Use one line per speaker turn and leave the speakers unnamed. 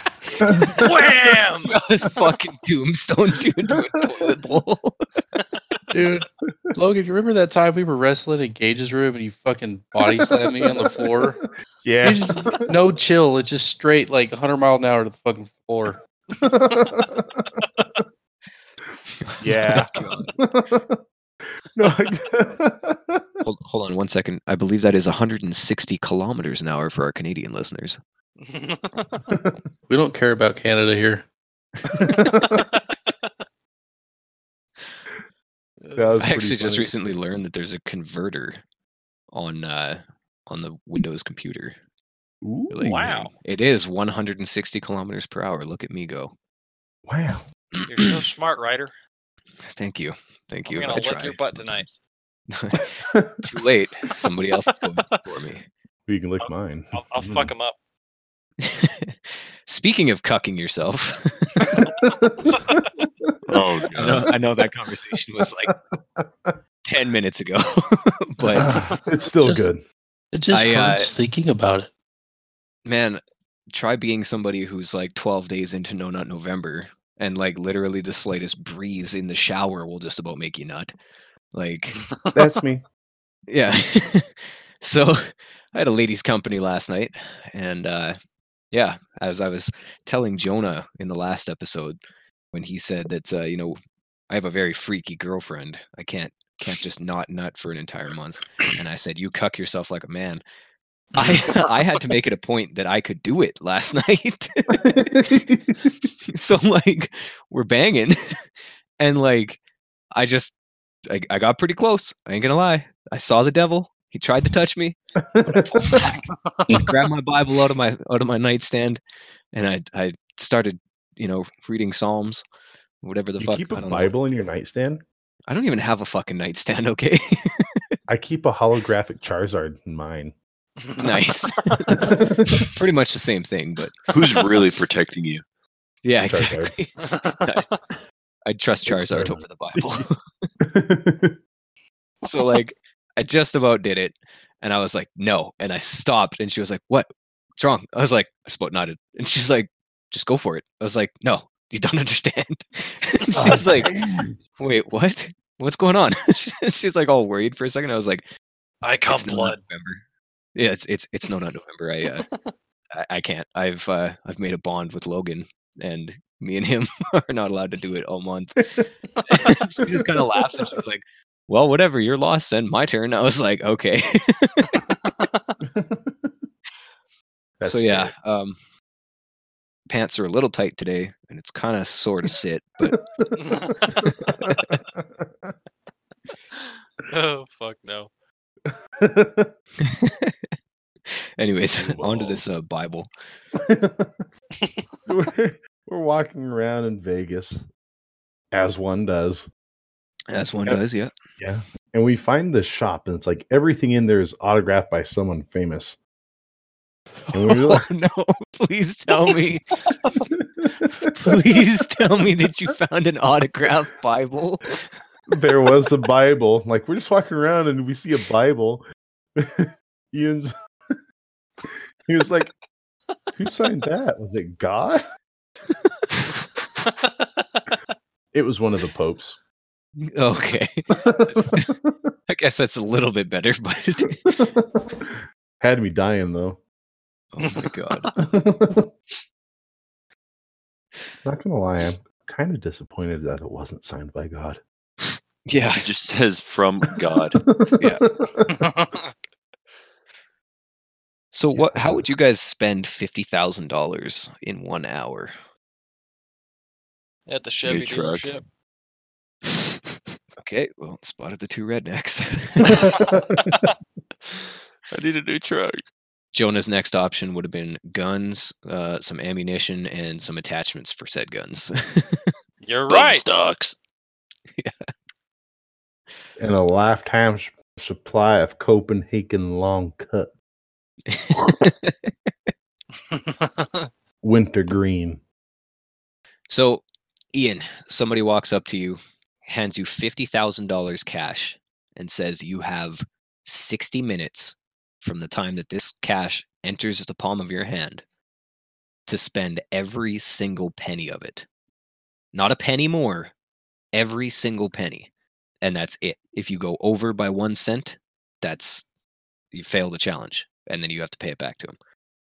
Wham!
this fucking tombstones you into a toilet bowl.
Dude, Logan, you remember that time we were wrestling in Gage's room and you fucking body slammed me on the floor?
Yeah.
You just no chill. It's just straight like 100 mile an hour to the fucking floor.
yeah. no.
Hold, hold on one second. I believe that is 160 kilometers an hour for our Canadian listeners.
We don't care about Canada here.
That was
I actually
pretty
just
funny.
recently learned that there's a converter on uh, on the Windows computer.
Ooh,
Really?
Wow.
It is 160 kilometers per hour. Look at me go.
Wow.
You're so smart, Ryder.
Thank you. Thank
I'm
you.
gonna
I
lick
try
your butt tonight.
sometimes. Too late. Somebody else is going for me.
You can lick mine. Mm.
I'll, I'll fuck
Mm.
him up.
Speaking of cucking yourself,
Oh
I know I know that conversation was like ten minutes ago, but
it's still
Just-
good.
It just
I, uh,
hurts thinking about it.
man, try being somebody who's like twelve days into No Nut November, and like literally the slightest breeze in the shower will just about make you nut. Like,
That's me.
yeah. so I had a ladies' company last night, and uh, yeah, as I was telling Jonah in the last episode, when he said that uh, you know I have a very freaky girlfriend, I can't can't just not nut for an entire month, and I said you cuck yourself like a man. I I had to make it a point that I could do it last night. so like we're banging, and like I just I, I got pretty close. I ain't gonna lie. I saw the devil. He tried to touch me. I grabbed my Bible out of my out of my nightstand, and I I started you know reading Psalms, whatever the
you
fuck.
keep
I
a
don't know.
Bible in your nightstand?
I don't even have a fucking nightstand. Okay,
I keep a holographic Charizard in mine.
nice. Pretty much the same thing, but
Who's really protecting you?
yeah,
Charizard.
exactly. I trust
It's
Charizard
Charizard.
over the Bible. so like I just about did it, and I was like no, and I stopped, and she was like what? What's wrong? I was like I just about nodded, and she's like just go for it. I was like no, you don't understand. And she's like wait, what? What's going on? She's like all worried for a second. I was like,
I come
it's no Nut
blood.
November. Yeah, it's it's it's no not November. I, uh, I I can't. I've uh, I've made a bond with Logan, and me and him are not allowed to do it all month. she just kind of laughs and she's like, "Well, whatever, your loss and my turn." I was like, "Okay." so yeah, um, pants are a little tight today, and it's kind of sore to sit, but
oh fuck no.
anyways, on to
Well.
this uh, Bible.
we're, we're walking around in Vegas, as one does,
As one
Yeah.
does, yeah.
and we find this shop, and it's like everything in there is autographed by someone famous. And we
Oh
look-
no! Please tell me. Please tell me that you found an autographed Bible.
there was a Bible. Like we're just walking around and we see a Bible. Ian's he was like, "Who signed that? Was it God? It was one of the popes."
Okay. That's- I guess that's a little bit better, but
Had me dying though.
oh my god.
Not gonna lie, I'm kind of disappointed that it wasn't signed by God.
Yeah.
It just says from God.
Yeah. So what? How would you guys spend fifty thousand dollars in one hour?
At the Chevy
truck.
dealership.
Okay. Well, spotted the two rednecks.
I need a new truck.
Jonah's next option would have been guns, uh, some ammunition, and some attachments for said guns.
You're
Bump
right.
Stocks.
In a lifetime, supply of Copenhagen long cut wintergreen.
so, Ian, somebody walks up to you, hands you $50,000 cash, and says, You have 60 minutes from the time that this cash enters the palm of your hand to spend every single penny of it. Not a penny more, every single penny. And that's it. If you go over by one cent, that's you fail the challenge, and then you have to pay it back to him.